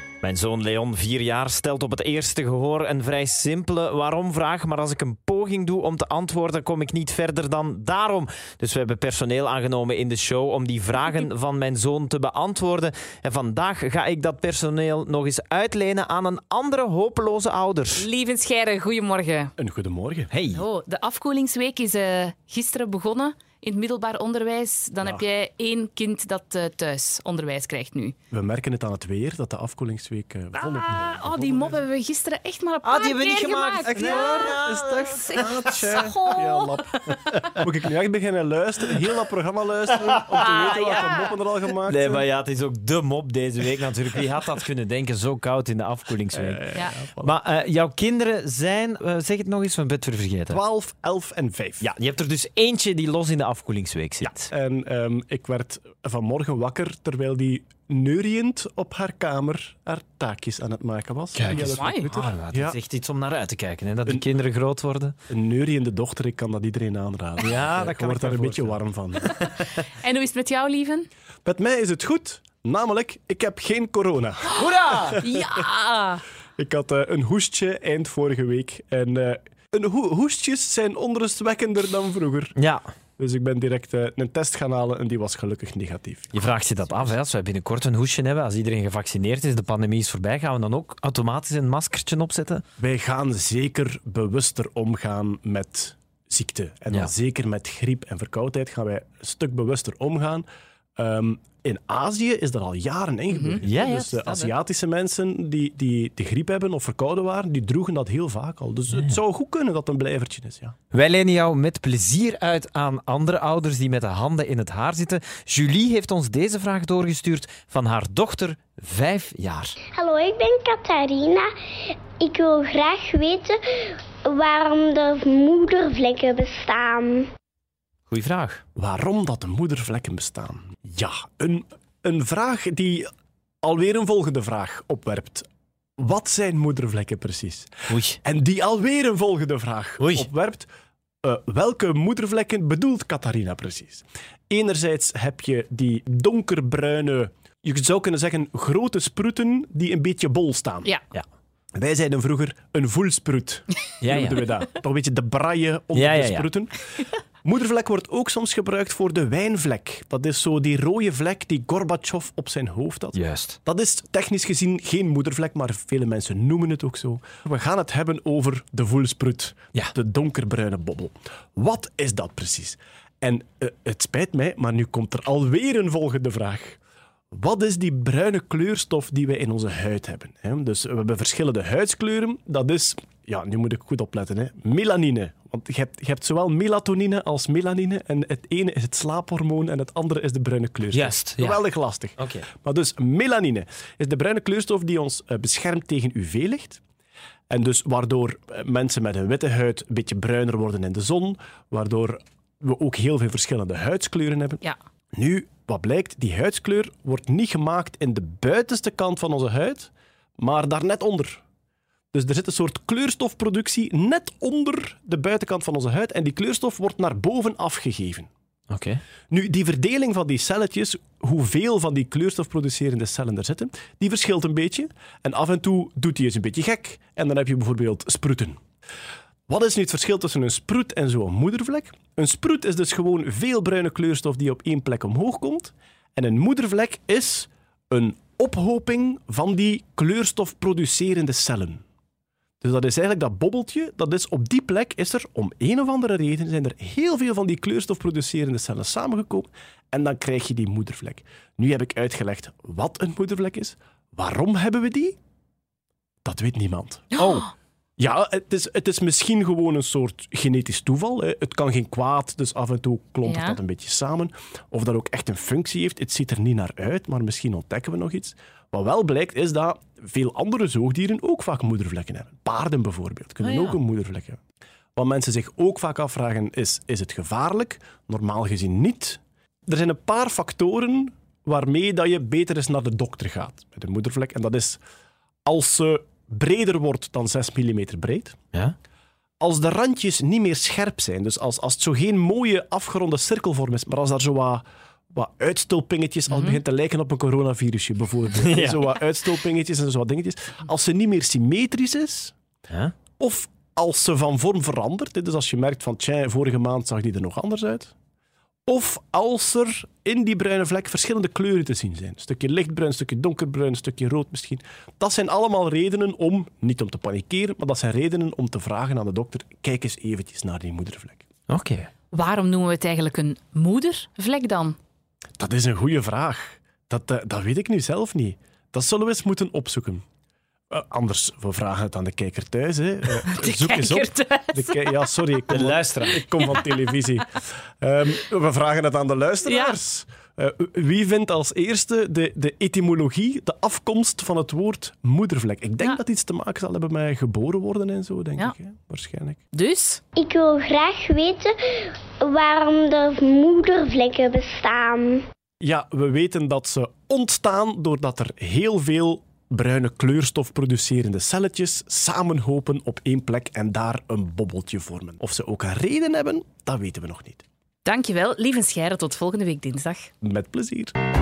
Mijn zoon Leon, vier jaar, stelt op het eerste gehoor een vrij simpele waarom-vraag. Maar als ik een poging doe om te antwoorden, kom ik niet verder dan daarom. Dus we hebben personeel aangenomen in de show om die vragen van mijn zoon te beantwoorden. En vandaag ga ik dat personeel nog eens uitlenen aan een andere hopeloze ouder. Lieve Scheire, goedemorgen. Een goedemorgen. Hey. Oh, de afkoelingsweek is eh, gisteren begonnen in het middelbaar onderwijs. Dan heb jij één kind dat uh, thuis onderwijs krijgt nu. We merken het aan het weer dat de afkoelingsweek uh, volop... Ah, oh, die mop hebben we gisteren echt maar een paar ah, die hebben we niet gemaakt. gemaakt. Echt waar? Is? Zeg, Ja, lap. Moet ik nu echt beginnen luisteren, heel dat programma luisteren, om te weten welke ja. moppen er al gemaakt Nee, zijn? maar ja, het is ook de mop deze week natuurlijk. Wie had dat kunnen denken, zo koud in de afkoelingsweek. Ja. Maar eh, jouw kinderen zijn, eh, zeg het nog eens, van bed weer vergeten. 12, 11 en 5. Ja, je hebt er dus eentje die los in de afkoelingsweek zit. En ehm, ik werd vanmorgen wakker terwijl die neuriënd op haar kamer haar taakjes aan het maken was. Kijk eens. Ah, dat Ja. is echt iets om naar uit te kijken, hè? dat die Een- kinderen groot worden. Een neuriënde dochter, ik kan dat iedereen aanraden. Ja, dat ik daar me een beetje warm van. En hoe is het met jou, lieve? Met mij is het goed, namelijk ik heb geen corona. Hoera! Ja! Ik had eh, een hoestje eind vorige week en eh, een ho- hoestjes zijn onrustwekkender dan vroeger. Ja, Dus ik ben direct eh, een test gaan halen en die was gelukkig negatief. je vraagt je dat af. Hè? Als wij binnenkort een hoesje hebben, als iedereen gevaccineerd is, de pandemie is voorbij, gaan we dan ook automatisch een maskertje opzetten? Wij gaan zeker bewuster omgaan met ziekte. En dan Ja. zeker met griep en verkoudheid gaan wij een stuk bewuster omgaan. Ehm, in Azië is dat al jaren ingebeurd. Ja, ja, dus de. Aziatische mensen die, die de griep hebben of verkouden waren, die droegen dat heel vaak al. Dus het zou goed kunnen dat het een blijvertje is. Ja. Wij lenen jou met plezier uit aan andere ouders die met de handen in het haar zitten. Julie heeft ons deze vraag doorgestuurd van haar dochter, vijf jaar. Hallo, ik ben Catharina. Ik wil graag weten waarom de moedervlekken bestaan. Goeie vraag. Waarom dat de moedervlekken bestaan? Ja, een, een vraag die alweer een volgende vraag opwerpt. Wat zijn moedervlekken precies? Oei. En die alweer een volgende vraag Oei. opwerpt. Eh, welke moedervlekken bedoelt Catharina precies? Enerzijds heb je die donkerbruine, je zou kunnen zeggen grote sproeten die een beetje bol staan. Ja. Ja. Wij zeiden vroeger een voelsproet. Ja, noemden ja. we dat. Toch een beetje de braille onder Ja, ja, de ja. sproeten. Moedervlek wordt ook soms gebruikt voor de wijnvlek. Dat is zo die rode vlek die Gorbachev op zijn hoofd had. Juist. Dat is technisch gezien geen moedervlek, maar vele mensen noemen het ook zo. We gaan het hebben over de voelsproet, Ja. de donkerbruine bobbel. Wat is dat precies? En eh, het spijt mij, maar nu komt er alweer een volgende vraag. Wat is die bruine kleurstof die wij in onze huid hebben? hè? Dus we hebben verschillende huidskleuren. Dat is, ja, nu moet ik goed opletten, hè? melanine. Want je hebt, je hebt zowel melatonine als melanine. En het ene is het slaaphormoon en het andere is de bruine kleurstof. Juist, ja. Geweldig lastig. Oké. Maar dus melanine is de bruine kleurstof die ons eh, beschermt tegen UV-licht. En dus waardoor eh, mensen met een witte huid een beetje bruiner worden in de zon, waardoor we ook heel veel verschillende huidskleuren hebben. Ja. Nu, wat blijkt, die huidskleur wordt niet gemaakt in de buitenste kant van onze huid, maar daar net onder. Dus er zit een soort kleurstofproductie net onder de buitenkant van onze huid en die kleurstof wordt naar boven afgegeven. Oké. Nu, die verdeling van die celletjes, hoeveel van die kleurstofproducerende cellen er zitten, die verschilt een beetje. En af en toe doet die eens een beetje gek. En dan heb je bijvoorbeeld sproeten. Wat is nu het verschil tussen een sproet en zo'n moedervlek? Een sproet is dus gewoon veel bruine kleurstof die op één plek omhoog komt. En een moedervlek is een ophoping van die kleurstofproducerende cellen. Dus dat is eigenlijk dat bobbeltje, dat is op die plek is er om een of andere reden zijn er heel veel van die kleurstofproducerende cellen samengekomen en dan krijg je die moedervlek. Nu heb ik uitgelegd wat een moedervlek is. Waarom hebben we die? Dat weet niemand. Oh. Ja, het is, het is misschien gewoon een soort genetisch toeval. Hè. Het kan geen kwaad, dus af en toe Ja. dat een beetje samen. Of dat ook echt een functie heeft, het ziet er niet naar uit, maar misschien ontdekken we nog iets. Wat wel blijkt, is dat veel andere zoogdieren ook vaak moedervlekken hebben. Paarden bijvoorbeeld kunnen Oh ja. ook een moedervlek hebben. Wat mensen zich ook vaak afvragen is, is het gevaarlijk? Normaal gezien niet. Er zijn een paar factoren waarmee dat je beter eens naar de dokter gaat met een moedervlek. En dat is als ze breder wordt dan 6 mm breed. Ja? Als de randjes niet meer scherp zijn, dus als, als het zo geen mooie afgeronde cirkelvorm is, maar als daar zo wat, wat uitstulpingetjes, als het begint te lijken op een coronavirusje bijvoorbeeld, Ja. zo wat uitstulpingetjes en zo wat dingetjes, als ze niet meer symmetrisch is, Ja? of als ze van vorm verandert, hè, dus als je merkt van, tja, vorige maand zag die er nog anders uit. Of als er in die bruine vlek verschillende kleuren te zien zijn. Een stukje lichtbruin, een stukje donkerbruin, een stukje rood misschien. Dat zijn allemaal redenen om, niet om te panikeren, maar dat zijn redenen om te vragen aan de dokter, kijk eens eventjes naar die moedervlek. Oké. Waarom noemen we het eigenlijk een moedervlek dan? Dat is een goede vraag. Dat, eh, dat weet ik nu zelf niet. Dat zullen we eens moeten opzoeken. Eh, anders, we vragen het aan de kijker thuis. Hè. Eh, De zoek eens op. kijker thuis. De ki- ja, sorry. Ik kom, De van, luisteraar. ik kom van televisie. Ehm, we vragen het aan de luisteraars. Eh, wie vindt als eerste de, de etymologie, de afkomst van het woord moedervlek? Ik denk Ja. dat iets te maken zal hebben met geboren worden en zo, denk Ja. ik. Hè? Waarschijnlijk. Dus, Ik wil graag weten waarom er moedervlekken bestaan. Ja, we weten dat ze ontstaan doordat er heel veel bruine kleurstof producerende celletjes samenhopen op één plek en daar een bobbeltje vormen. Of ze ook een reden hebben, dat weten we nog niet. dankjewel. Lieve Scheire, tot volgende week dinsdag. Met plezier.